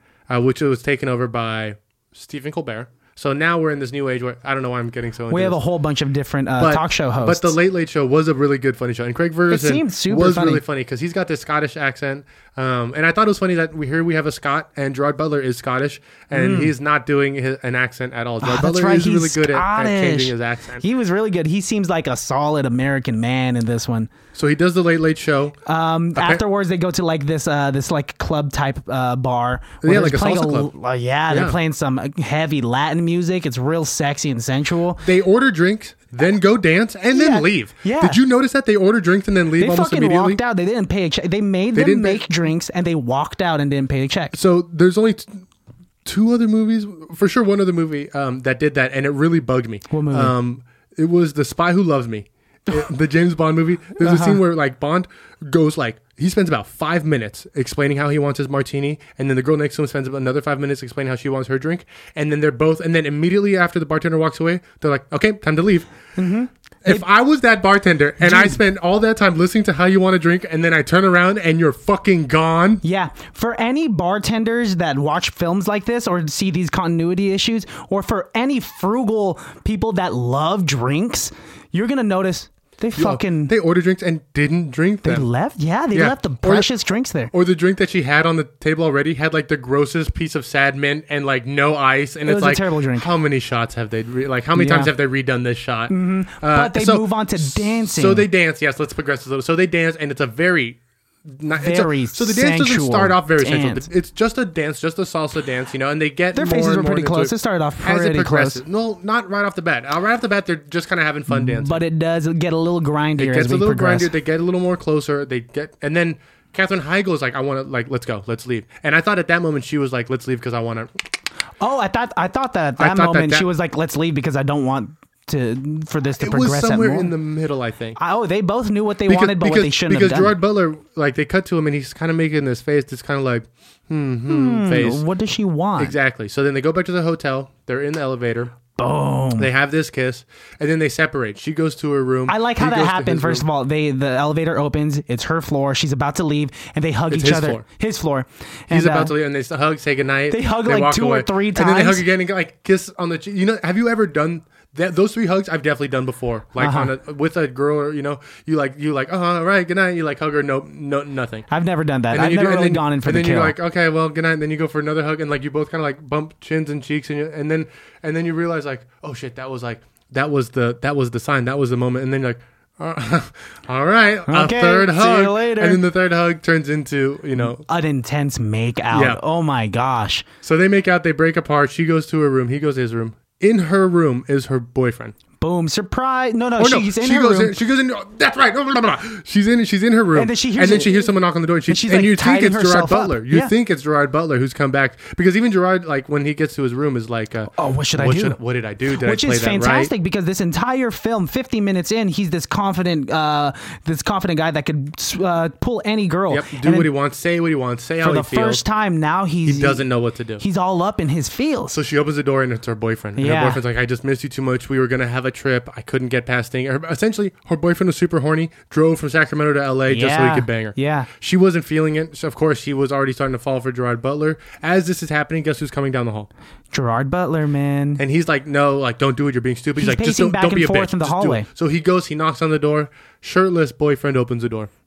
uh, which was taken over by Stephen Colbert. So now we're in this new age where I don't know why I'm getting so. Into we have this. a whole bunch of different uh, talk show hosts. But the Late Late Show was a really good funny show, and Craig Ferguson seemed super was funny. really funny because he's got this Scottish accent. Um, and I thought it was funny that we here we have a Scot, and Gerard Butler is Scottish, and he's not doing his, an accent at all. Gerard Mm. Ah, Butler is he's really good at, at Scottish. changing his accent. He was really good. He seems like a solid American man in this one. so he does the Late Late Show. Um, afterwards, they go to like this uh, this like club type uh, bar. where Yeah, they're like a playing salsa l- club. uh, yeah, they're Yeah. playing some uh, heavy Latin music. It's real sexy and sensual. they order drinks, then go dance, and Yeah, then leave. yeah. Did you notice that they order drinks and then leave They almost fucking immediately? walked out. They didn't pay a check. They made them didn't pay- make drinks and they walked out and didn't pay a check. So there's only. T- Two other movies, for sure. One other movie um, that did that, and it really bugged me. What movie? Um, it was The Spy Who Loves Me, It- the James Bond movie. There's a Uh-huh. scene where like Bond goes like he spends about five minutes explaining how he wants his martini, and then the girl next to him spends about another five minutes explaining how she wants her drink, and then they're both, and then immediately after the bartender walks away, they're like, "Okay, time to leave." Mm-hmm. If I was that bartender and I spent all that time listening to how you want to drink, and then I turn around and you're fucking gone, Yeah, for any bartenders that watch films like this or see these continuity issues, or for any frugal people that love drinks, you're gonna notice they fucking they ordered drinks and didn't drink they them. left. Yeah, they Yeah. left the Or- precious drinks there. or the drink that she had on the table already had like the grossest piece of sad mint and like no ice, and It it's was a like terrible drink. How many shots have they re- like? How many Yeah. times have they redone this shot? Mm-hmm. But they move on to dancing. So they dance. Yes, let's progress this a little. So they dance, and it's a very not, it's a- Very so the dance doesn't sensual start off very dance. sensual. It's just a dance, just a salsa dance, you know. And they get Their more faces and were more pretty into close. It It started off as it pretty progresses. close, No, not right off the bat. Uh, right off the bat, they're just kind of having fun dancing. but it does get a little grindier Gets as a we little progress. grindier. They get a little more closer. They get, and then Catherine Heigl is like, "I want to, like, let's go, let's leave." And I thought at that moment she was like, "Let's leave because I want to." Oh, I thought I thought that at that thought that moment that- she was like, "Let's leave because I don't want to for this to It was progress at somewhere more? in the middle, I think. oh, they both knew what they wanted, but what they shouldn't because have done. Gerard Butler, like they cut to him and he's kind of making this face, this kind of like hmm, hmm face. what does she want? Exactly. So then they go back to the hotel. They're in the elevator. Boom. They have this kiss, and then they separate. She goes to her room. I like how he that goes to happened. his First room. of all, they the elevator opens. It's her floor. She's about to leave, and they hug It's each his other. floor. His floor. he's And, uh, about to leave, and they s- hug, say goodnight. They hug, like, walk two or three and then they times. hug again and like kiss on the. cheek. You know, have you ever done that? Those three hugs I've definitely done before, like Uh-huh. on a with a girl. Or, you know, you like you like, oh, all right, good night. You like hug her, no, no, nothing. I've never done that. I've you do- never really then- gone in for and the then kill. you're like, okay, well, good night. And then you go for another hug, and like you both kind of like bump chins and cheeks, and you, and then and then you realize like, oh shit, that was like that was the that was the sign, that was the moment, and then you're like. "Uh, All right, Okay, a third see hug, you later. and then the third hug turns into you know. An intense make out. Yeah. Oh my gosh. So they make out, they break apart. She goes to her room, he goes to his room. In her room is her boyfriend. Boom. Surprise. No, no. Or she's no, in she her goes room. in. She goes in. That's right. Blah, blah, blah, blah. She's in. She's in her room. And then she hears it. someone knock on the door. And, she, And she's, and like, you think tidying it's Gerard herself up. Butler. You Yeah. think it's Gerard Butler who's come back because even Gerard, like when he gets to his room, is like, uh, Oh, what should I do? what did I do? Did which I play is that fantastic right? because this entire film 50 minutes in he's this confident uh this confident guy that could uh, pull any girl Yep. And Do then what he wants. Say what he wants. Say how for he the feels. first time now he's he doesn't know what to do. he's all up in his feels So she opens the door and it's her boyfriend. And Yeah. her boyfriend's like, I just missed you too much. We were going to have a trip. I couldn't get past thing. Her, essentially, her boyfriend was super horny, drove from Sacramento to LA just so he Yeah. could bang her. Yeah. She wasn't feeling it. So of course, she was already starting to fall for Gerard Butler. As this is happening, guess who's coming down the hall? gerard butler man And he's like, No, like, don't do it. You're being stupid. He's, He's like, Just pacing don't, back don't and be a forth bitch. in the Just do it." hallway. So he goes, he knocks on the door. Shirtless boyfriend opens the door.